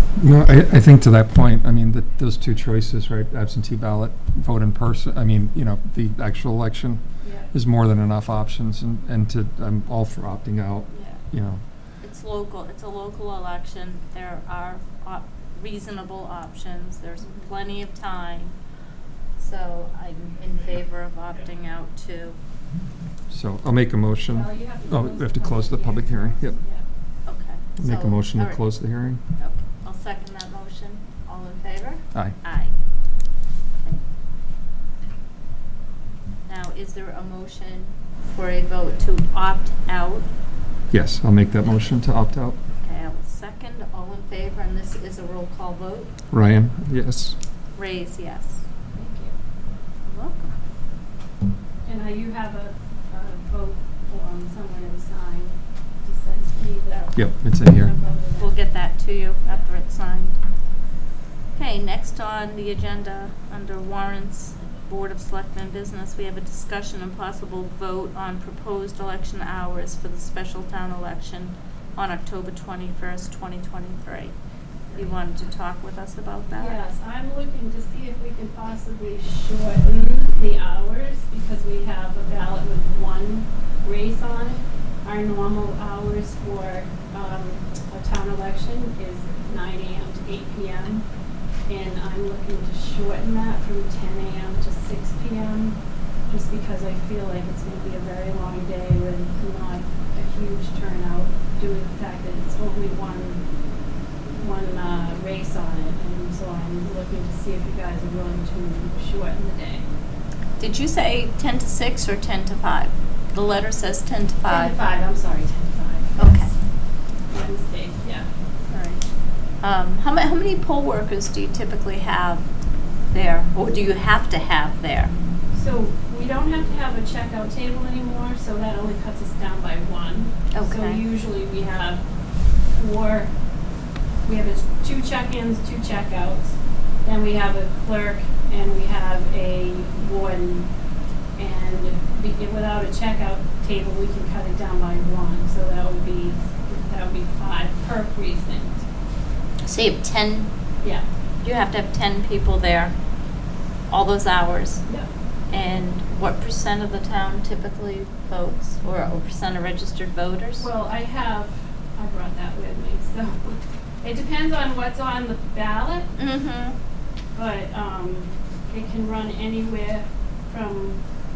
No, I, I think to that point, I mean, that, those two choices, right, absentee ballot, vote in person, I mean, you know, the actual election Yeah. is more than enough options, and, and to, I'm all for opting out, yeah. you know. It's local, it's a local election, there are op- reasonable options, there's plenty of time. So I'm in favor of opting out too. So I'll make a motion. Well, you have to Oh, close we have to close the public hearing, yep. Okay. Make so- a motion all to right. close the hearing. Okay, I'll second that motion. All in favor? Aye. Aye. Okay. Now, is there a motion for a vote to opt out? Yes, I'll make that motion to opt out. Okay, I will second, all in favor, and this is a roll call vote. Ryan, yes. Raise yes. Thank you. You're Welcome. And uh, you have a, a vote form somewhere to sign to send to me that. Yep, it's in here. We'll get that to you after it's signed. Okay, next on the agenda, under warrants, Board of Selectmen business, we have a discussion and possible vote on proposed election hours for the special town election on October twenty-first, twenty twenty-three. You wanted to talk with us about that? Yes, I'm looking to see if we can possibly shorten the hours because we have a ballot with one race on it. Our normal hours for, um, a town election is nine AM to eight PM. And I'm looking to shorten that from ten AM to six PM, just because I feel like it's gonna be a very long day with not a huge turnout due to the fact that it's only one, one, uh, race on it. And so I'm looking to see if you guys are willing to shorten the day. Did you say ten to six or ten to five? The letter says ten to Ten five. to five, I'm sorry, ten to five. Okay. Wednesday, yeah. Alright. Um, how ma- how many poll workers do you typically have there, or do you have to have there? So we don't have to have a checkout table anymore, so that only cuts us down by one. So Okay. usually we have four, we have a- two check-ins, two checkouts. Then we have a clerk and we have a warden. And be- without a checkout table, we can cut it down by one, so that would be, that would be five per precinct. So you have ten, Yeah, you have to have ten people there, all those hours, yeah. and what percent of the town typically votes, or or percent of registered voters? Well, I have, I brought that with me, so it depends on what's on the ballot, Mm-hmm, but um, it can run anywhere from,